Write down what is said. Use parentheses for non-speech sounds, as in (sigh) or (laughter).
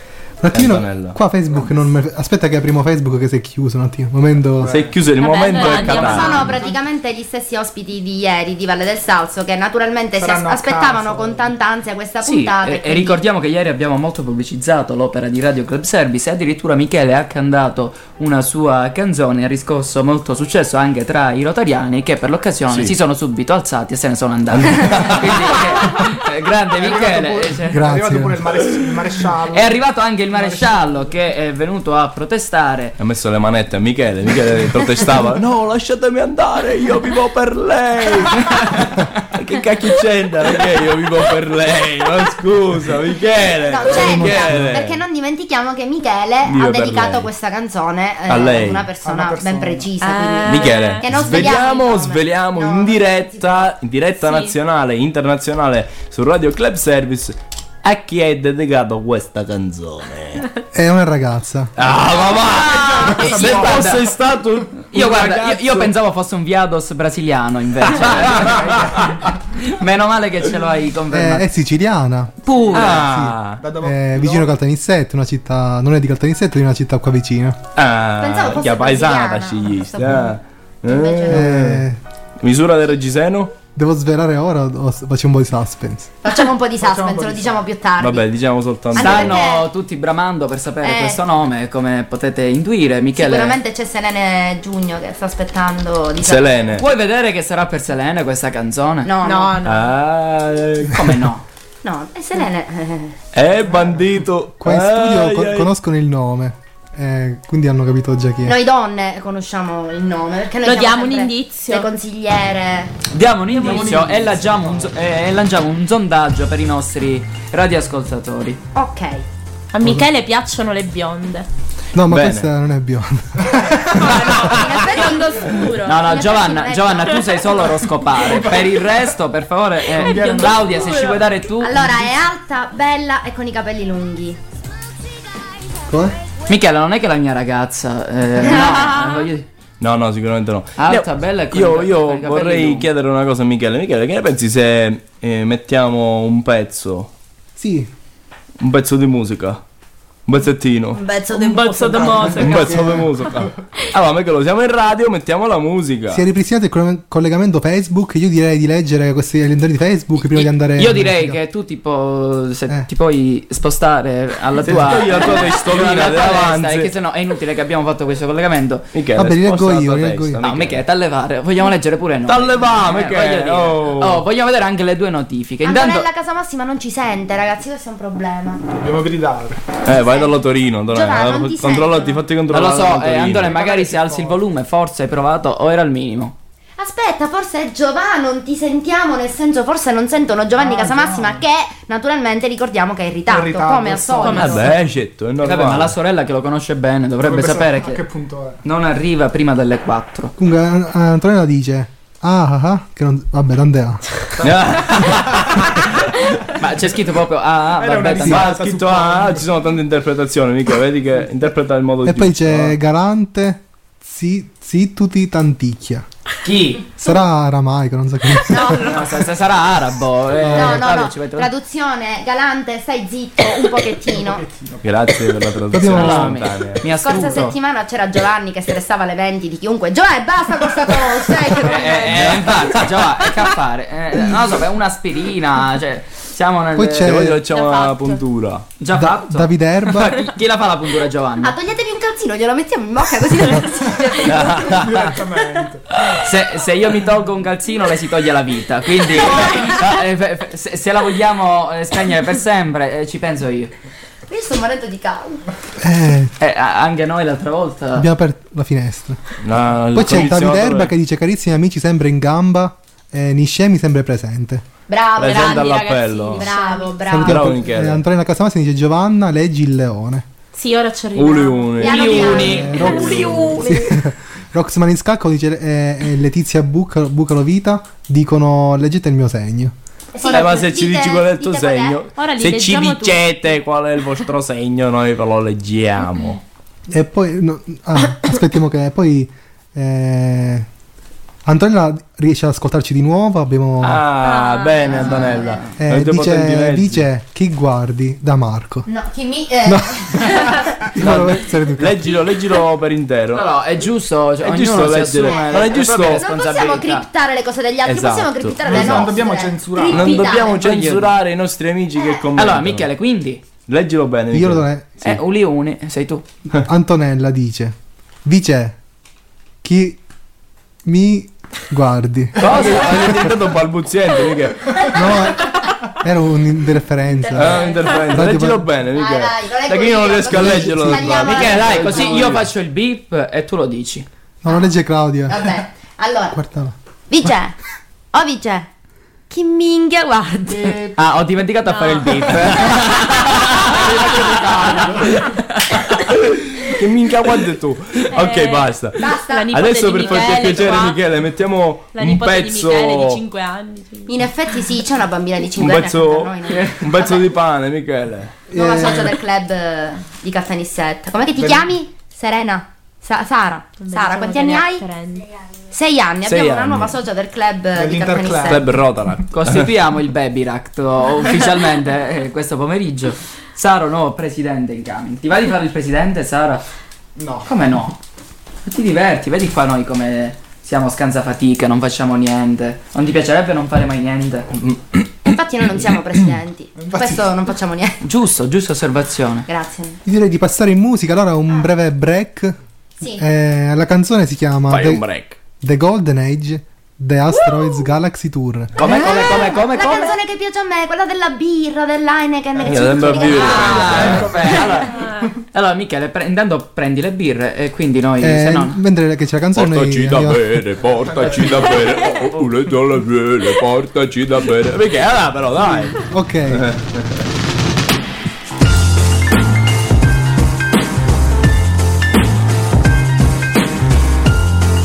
Un attimino. Antonella. Qua Facebook non. me- Aspetta che apriamo Facebook che si è chiuso un attimo. Momento. Sei chiuso il Vabbè, momento allora è andiamo catartico. Sono praticamente gli stessi ospiti di ieri di Valle del Salso che naturalmente si Saranno a aspettavano caso. con tanta ansia questa Sì, eh, puntata. e, e quindi- ricordiamo che ieri abbiamo molto pubblicizzato l'opera di Radio Club Service e addirittura Michele ha cantato una sua canzone e ha riscosso molto successo anche tra i rotariani che per l'occasione Sì. si sono subito alzati e se ne sono (laughs) andati. Quindi, eh, eh, grande Michele. cioè, È arrivato Grazie. pure il, mares- il maresciallo. è arrivato anche il maresciallo che è venuto a protestare Ha messo le manette a Michele, Michele (laughs) protestava. No, lasciatemi andare, io vivo per lei. Ma che cacchio c'entra? Perché io vivo per lei? Ma scusa, Michele. Eh, No, c'entra, Michele. perché non dimentichiamo che Michele Vive ha per dedicato lei. questa canzone eh, A lei. ad una A persona, una persona. ben precisa. Eh. quindi- Michele, Che non svegliamo il sveliamo, nome. sveliamo No, in non diretta, in diretta Sì. nazionale, internazionale su Radio Club Service a chi è dedicato questa canzone? È una ragazza. Ah, ma va! Io- Se guarda- fosse stato un Io guarda, io, ragazzo- io pensavo fosse un Viados brasiliano (laughs) invece. Meno male che ce l'hai Eh, confermato. è siciliana. Pure. Ah, Da dove? È da vicino dove- Caltanissette, una città. Non è di Caltanissette, è di una città qua vicina. ah, Pensavo fosse che paesana brasiliana, scegliesti, a questo ah. Invece no. Eh. Eh, Misura del reggiseno? devo svelare ora o s- faccio un po' di suspense? Facciamo un po' di Facciamo un suspense, po' lo di diciamo più tardi. Vabbè, diciamo soltanto. Anche Stanno perché- tutti bramando per sapere Eh. questo nome, come potete intuire, Michele. Sicuramente c'è Selene Giugno che sta aspettando di sapere. Selene. Puoi vedere che sarà per Selene questa canzone? No, no, No, no. Ah, eh, Come (laughs) no? no, è Selene. eh, bandito. Qua in Ai, studio co- ai. conoscono il nome, eh, quindi hanno capito già chi è. Noi donne conosciamo il nome perché noi Lo siamo diamo un sempre indizio. Le consigliere. Diamo un indizio e lanciamo un, so- eh, e lanciamo un sondaggio per i nostri radioascoltatori. Ok. A Michele piacciono le bionde. No, ma Bene. questa non è bionda. In effetti Biondo scuro. No, In no, effetti Giovanna, non Ah. è- Giovanna, tu sei solo (laughs) roscopare. per il resto, per favore, eh, biondo Claudia, se scuro. ci vuoi dare tu. Allora è alta, bella e con i capelli lunghi. Come? Michela, non è che la mia ragazza. eh, no, eh, (laughs) voglio- No, no, sicuramente no. Alta, bella e con Io, i- con io i Ah, capelli vorrei lunghi. chiedere una cosa a Michele. Michele, che ne pensi se eh, mettiamo un pezzo? Sì. Un pezzo di musica? Un pezzettino? Un pezzo Un bozzo da (laughs) Un musica. pezzo di musica? Allora, ma che lo siamo in radio, mettiamo la musica. Si è ripristinato il coll- collegamento Facebook. Io direi di leggere questi calendari di Facebook prima di andare. Io direi che tu tipo se Eh. ti puoi spostare alla Se tua togli la (laughs) tua testolina alla tua davanti. testa, perché sennò è inutile che abbiamo fatto questo collegamento. Michele, Vabbè, li leggo sposta la io, tua li leggo testa, io. No, Michele, tallevare, vogliamo leggere pure noi. Eh, Tallevà, Michele, voglio dire. oh. Oh, vogliamo vedere anche le due notifiche. Intanto Antonella Casa Massima non ci sente, ragazzi, questo è un problema. Dobbiamo (laughs) gridare. Eh, vai dallo Torino. Giovanna, Antonella. non ti Controlla, sentono. ti fatti non controllare. lo so, dallo eh, Torino. Antonella, magari se alzi il volume, forse hai provato o era il minimo. Aspetta, forse è Giovanni, non ti sentiamo, nel senso forse non sentono Giovanni Casamassima che naturalmente ricordiamo che è in ritardo, È in ritardo, come al sto- solito. Eh beh, certo, è normale. Vabbè, ma la sorella che lo conosce bene dovrebbe Dovrebbe sapere sa- che A che punto è? non arriva prima delle 4. Comunque, An- Antonella dice. Ah ah ah. Che non. Vabbè, Andrea. Ma c'è scritto proprio ah, ah, Era una vabbè, risata. tanto- Ma ha scritto ah, ci sono tante interpretazioni, mica vedi che interpreta il modo E giusto. poi c'è eh. Garante. zi- Zittuti tanticchia. chi? Sarà aramaico, non so che. (laughs) No, se- se sarà arabo. eh, No, no, Claudio, no, ci mette- traduzione galante, stai zitto un pochettino. Grazie per la traduzione Dobbiamo- istantanea. Mi Scorsa astruso. settimana c'era Giovanni che stressava le 20 di chiunque. Giovanni, basta con sta cosa, cioè, sai che non Eh, (laughs) eh, infatti, già, che a fare? Eh, non lo so, beh, un'aspirina, cioè, siamo nel... diciamo Poi Se c'è- voi facciamo Già una fatto. puntura. Già Da- fatto? Davide Erba. Chi- Chi la fa la puntura, Ah, Giovanni? toglietevi un calzino, glielo mettiamo in bocca così non si- Direttamente. Se, se io mi tolgo un calzino, lei si toglie la vita, (laughs) quindi... eh, eh, eh, se, se la vogliamo eh, spegnere per sempre, eh, ci penso io. Io sto morendo di caldo. Eh, Eh, a- anche noi l'altra volta... abbiamo aperto la finestra. No, il Poi c'è Davide condizionatore- Erba che dice: Carissimi amici, sempre in gamba. Eh, Niscemi sempre presente. Bravo, Presenta grandi, all'appello. ragazzini, Bravo, bravo. Salutiamo- Salutiamo Bravo, Michele. eh, Antonella Casamassi dice Giovanna, leggi il leone. Sì, ora ci arriviamo. Uliuni. Piano Uliuni. piano. (laughs) Roxman in scacco dice eh, eh, Letizia Buca- Bucalovita dicono leggete il mio segno. Sì, Eh, ma se ci dite- dici qual è il tuo dite qual è. segno, Ora li se ci leggiamo tutti. dicete qual è il vostro segno, noi ve lo leggiamo. E poi no, ah, (coughs) aspettiamo che poi eh, Antonella riesce ad ascoltarci di nuovo, abbiamo Ah, bene, Antonella. eh, Avete potenti dice, mezzi. dice chi guardi da Marco. No, chi mi... eh, Io volevo essere educato. Leggilo, leggilo per intero. No, no, è giusto, cioè, È ognuno giusto si leggere. assume Ma è le giusto- proprie Non possiamo responsabilità. criptare le cose degli altri, Esatto. possiamo criptare Esatto. le nostre. Non dobbiamo censurare. non Criptare. dobbiamo coglioni. censurare i nostri amici che commentano. Allora, Michele, quindi... leggilo bene. Io Michele. lo dovrei- Eh, Uliuni, sei tu. (laughs) Antonella dice Dice chi mi guardi. (laughs) Cosa? È diventato balbuziente, Michele. No, era un'interferenza. Eh, interferenza. Dai, Leggilo tipo- bene, Michele. Ah, Dai, dai, lo leggo Perché io non io, riesco a così leggerlo. ci da tagliamo qua. la- Michele, dai, Leggilo così tu, io Michele. faccio il beep e tu lo dici. No, non legge Claudia. Vabbè, allora, Guarda. (laughs) vice, oh vice, Chi minchia guardi. Eh, Ah, ho dimenticato a fare il beep. che minchia qua hai detto? Ok, basta. Basta. La nipote Adesso di per farti Michele piacere, qua. Michele, mettiamo La un nipote pezzo. di Michele di 5 anni. sì. In effetti sì, c'è una bambina di Un 5 anni pezzo, accanto a noi. non- un pezzo di pane, Michele. Nuova Eh. socia del club eh, di Caltanissetta. Com'è che ti Bene. chiami? Serena. Sa- Sara. Vabbè, Sara, diciamo quanti che anni ne ha hai? 30. Sei anni. Sei Abbiamo una anni. nuova socia del club eh, di Dell'Interclub. Caltanissetta. Club Rotaract. Costituiamo il Bebiract oh, ufficialmente (laughs) eh, questo pomeriggio. Saro, nuovo presidente in coming. Ti va di fare il presidente, Sara? No. Come no? Ma Ti diverti, vedi qua noi come siamo scansafatica, non facciamo niente. Non ti piacerebbe non fare mai niente? Infatti noi non (coughs) siamo presidenti. Infatti- Questo non facciamo niente. Giusto, giusta osservazione. Grazie. Ti direi di passare in musica, allora un breve break. Sì. Eh, la canzone si chiama Fai un The, break. The Golden Age, The Asteroids Galaxy Tour. Come, come, come, come, Eh, la come? canzone che piace a me, quella della birra, dell'Heineken. che Eh, ci sembra tutti- birra. Ah, Ecco, vabbè, allora, allora, Michele, pre- intanto prendi le birre e quindi noi, se Eh, no... mentre che c'è la canzone noi Portaci da andiamo- bere, portaci da bere, (laughs) oh, oh, le do la bere, portaci da bere. Perché allora però dai. Eh, Ok,